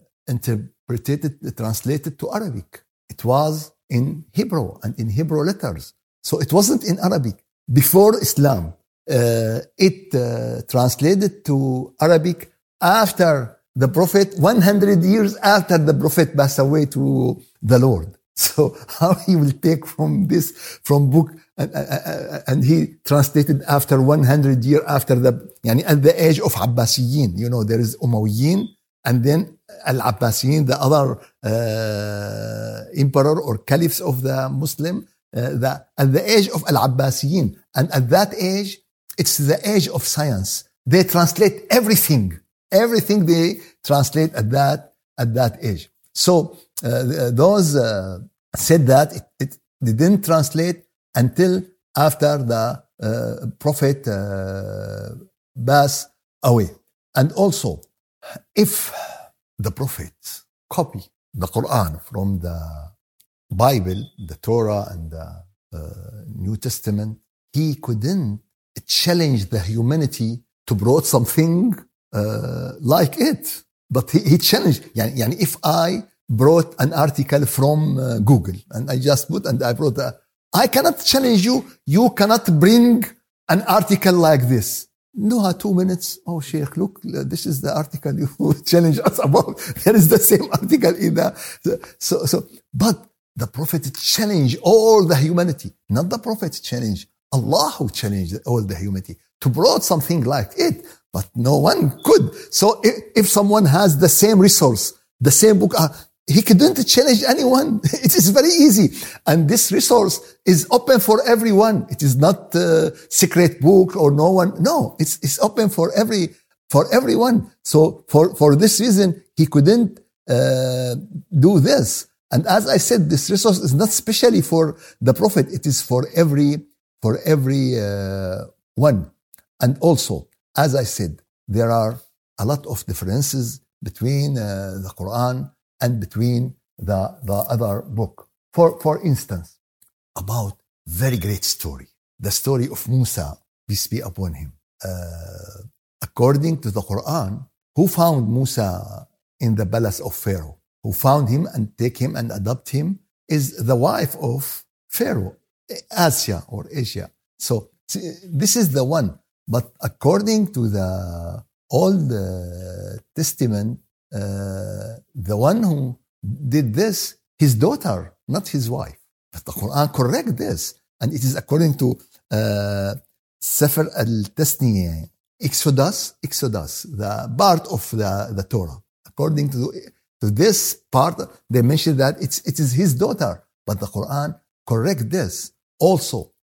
interpreted translated to Arabic. It was in Hebrew and in Hebrew letters. So it wasn't in Arabic. Before Islam, uh, it uh, translated to Arabic after the Prophet, 100 years after the Prophet passed away to the Lord. So how he will take from this, from book, and, uh, and he translated after 100 year after the, yani at the age of Abbasiyin, you know, there is Umayyin, and then Al-Abbasiyin the other uh, emperor or caliphs of the Muslim uh, the, at the age of Al-Abbasiyin. And at that age it's the age of science. They translate everything. Everything they translate at that at that age. So uh, those uh, said that it, it, they didn't translate until after the uh, Prophet uh, passed away. And also, if the Prophet copy the Quran from the Bible, the Torah, and the uh, New Testament, he couldn't challenge the humanity to brought something uh, like it. But he, he challenged, yani, yani if I brought an article from uh, Google and I just put and I brought a, I cannot challenge you. You cannot bring an article like this. No, two minutes. Oh, Sheikh, look, this is the article you challenge us about. Here is the same article in the, so, so, but the Prophet challenged all the humanity, not the Prophet challenged Allah who challenged all the humanity to brought something like it, but no one could. So if, if someone has the same resource, the same book, uh, he couldn't challenge anyone. It is very easy. And this resource is open for everyone. It is not a secret book or no one. No, it's, it's open for every, for everyone. So for, for this reason, he couldn't uh, do this. And as I said, this resource is not specially for the prophet. It is for every, for every uh, one. And also, as I said, there are a lot of differences between uh, the Quran and between the, the other book. For, for instance, about very great story, the story of Musa, peace be upon him. Uh, according to the Quran, who found Musa in the palace of Pharaoh? Who found him and take him and adopt him is the wife of Pharaoh, Asia or Asia. So this is the one. But according to the Old Testament, uh, the one who did this, his daughter, not his wife. But the Quran correct this. And it is according to uh, Sefer al-Tasniyah, Exodus, Exodus, the part of the, the Torah. According to, to this part, they mention that it's, it is his daughter. But the Quran correct this. Also,